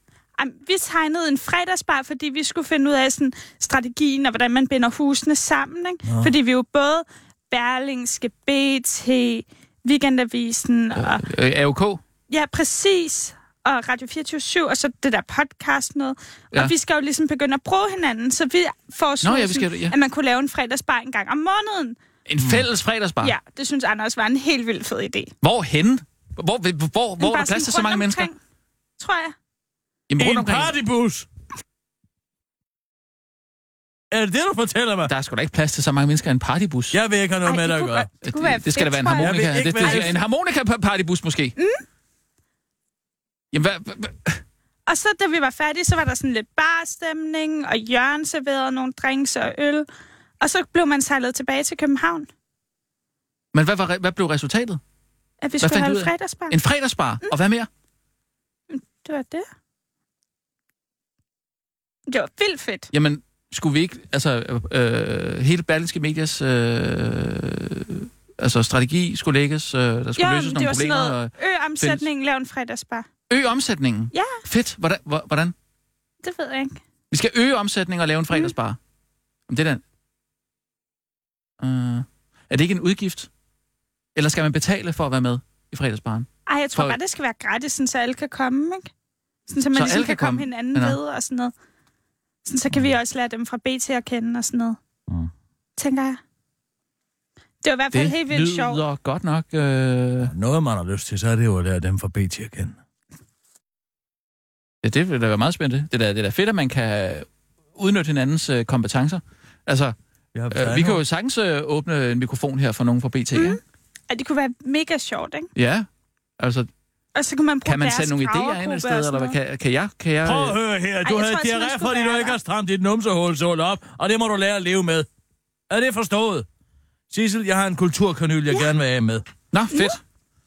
Jamen, vi tegnede en fredagsbar, fordi vi skulle finde ud af sådan, strategien og hvordan man binder husene sammen. Ikke? Fordi vi jo både Berlingske, BT, Weekendavisen og... Øh, AOK? Ja, præcis. og Radio 24 og så det der podcast noget. Ja. Ja. Og vi skal jo ligesom begynde at bruge hinanden, så vi foreslår, Nå, ja, vi sådan, skal- ja. at man kunne lave en fredagsbar en gang om måneden. En fælles fredagsbar? Mm. Ja, det synes Anders var en helt vildt fed idé. Hvor henne? Hvor, hvor, hvor, hvor er der plads til så mange mennesker? Tror jeg. Jamen, rundt En omkring. partybus! Er det det, du fortæller mig? Der er sgu da ikke plads til så mange mennesker i en partybus. Jeg vil ikke have noget Ej, med dig det at kunne gøre. godt- det kunne være det, det skal da fedt, være en tror jeg. harmonika. Jeg Det, vil det, ikke det, være- en harmonika-partybus måske. Mm. Jamen, hvad, hvad, hvad- Og så da vi var færdige, så var der sådan lidt barstemning, og Jørgen serverede nogle drinks og øl. Og så blev man sejlet tilbage til København, men hvad, hvad, hvad blev resultatet? at Hvad vi skulle fandt have du ud af? fredagsbar. En fredagsbar, Mm. og hvad mere? Det var det. Det var vildt fedt. Jamen, skulle vi ikke, altså øh, hele Berlingske Medias øh, altså, strategi skulle lægges, øh, der skulle Jo, løses men det nogle var sådan problemer. noget Noget... ø-omsætning, lav en fredagsbar. Øge omsætningen? Ja. Fedt, hvordan? hvor- hvordan? Det ved jeg ikke. Vi skal øge omsætningen og lave en fredagsbar. Mm. Det er, da- øh, er det ikke en udgift? Eller skal man betale for at være med i fredagsbaren? Ej, jeg tror For- bare, det skal være gratis, sådan, så alle kan komme, ikke? Sådan, så man Så så ligesom alle kan kan komme komme? hinanden Ja. Mm. ved og sådan noget. Sådan, så kan vi også lære dem fra B til at kende og sådan noget. Mm. Tænker jeg. Det var i hvert fald Det helt vildt sjovt. lyder godt nok... Øh... Noget, man har lyst til, så er det jo at lære dem fra BT at kende. Ja, det vil da være meget spændende. Det er da, det er da fedt, at man kan udnytte hinandens øh, kompetencer. Altså, Jeg har øh, vi kan jo sagtens øh, åbne en mikrofon her for nogen fra BT, mm. Og det kunne være mega sjovt, ikke? Ja. Altså, Og så kunne man bruge kan man deres sende nogle idéer ind gravergruppe et og sted, sådan eller hvad? noget. Kan, kan jeg? Kan jeg Prøv at øh, høre her. Ej, Du jeg havde tror altså, man diarré, skulle fordi være du ikke der. har stramt dit numsehulsål op, og det må du lære at leve med. Er det forstået? Sissel, jeg har en kulturkanyl, jeg ja. gerne vil af med. Nå, fedt.